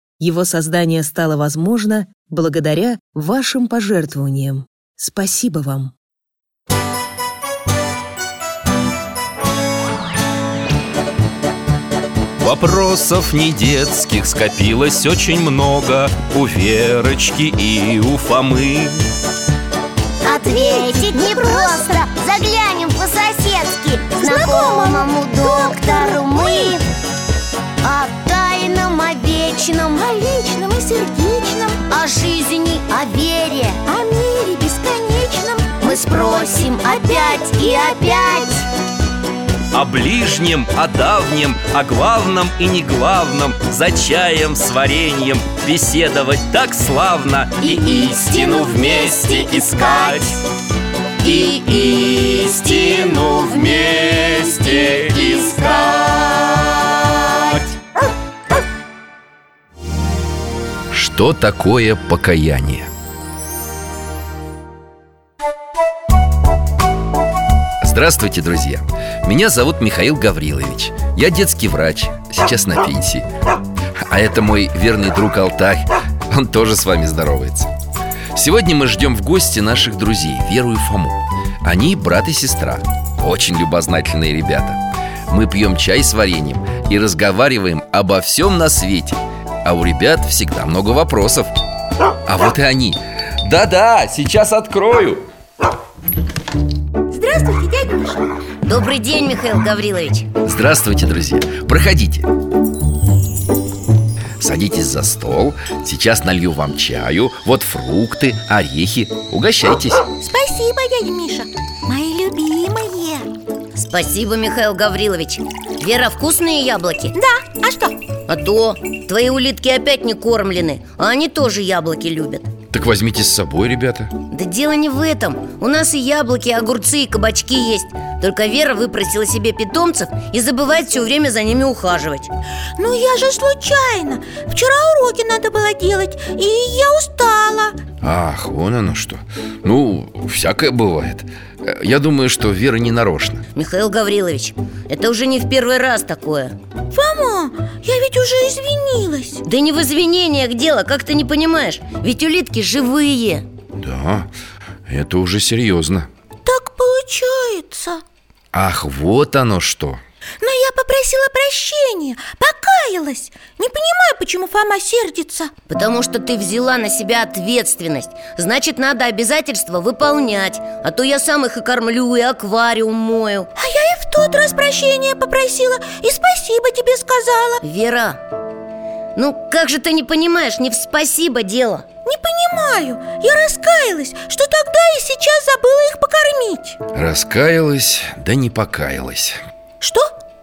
Его создание стало возможно благодаря вашим пожертвованиям. Спасибо вам! Вопросов не детских скопилось очень много У Верочки и у Фомы Ответить непросто Заглянем по-соседски Знакомому доктору мы О тайном, о вечном О личном и сердечном О жизни, о вере О мире бесконечном Мы спросим опять и опять О ближнем, о давнем, о главном и не главном За чаем с вареньем беседовать так славно И истину вместе искать. И истину вместе искать Что такое покаяние? Здравствуйте, друзья! Меня зовут Михаил Гаврилович Я детский врач, сейчас на пенсии А это мой верный друг Алтарь Он тоже с вами здоровается Сегодня мы ждем в гости наших друзей Веру и Фому Они брат и сестра Очень любознательные ребята Мы пьем чай с вареньем И разговариваем обо всем на свете А у ребят всегда много вопросов А вот и они Да-да, сейчас открою Здравствуйте, дядя Миша Добрый день, Михаил Гаврилович Здравствуйте, друзья. Проходите. Садитесь за стол. Сейчас налью вам чаю. Вот фрукты, орехи. Угощайтесь. Спасибо, дядя Миша Мои любимые Спасибо, Михаил Гаврилович Вера, вкусные яблоки? Да, а что? А то, твои улитки опять не кормлены А они тоже яблоки любят Так возьмите с собой, ребята. Да дело не в этом У нас и яблоки, и огурцы, и кабачки есть Только Вера выпросила себе питомцев И забывает все время за ними ухаживать Ну я же случайно Вчера уроки надо было делать И я устала Ах, вон оно что. Ну, всякое бывает. Э, Я думаю, что Вера не нарочно. Михаил Гаврилович, это уже не в первый раз такое Фома, я ведь уже извинилась Да не в извинениях дело, как ты не понимаешь Ведь улитки живые Да, это уже серьезно. Так получается Ах, вот оно что. Но я попросила прощения, покаялась Не понимаю, почему Фома сердится Потому что ты взяла на себя ответственность Значит, надо обязательства выполнять А то я сам их и кормлю, и аквариум мою А я и в тот раз прощения попросила И спасибо тебе сказала Вера, ну как же ты не понимаешь, не в спасибо дело Не понимаю, я раскаялась, что тогда и сейчас забыла их покормить Раскаялась, да не покаялась. Что?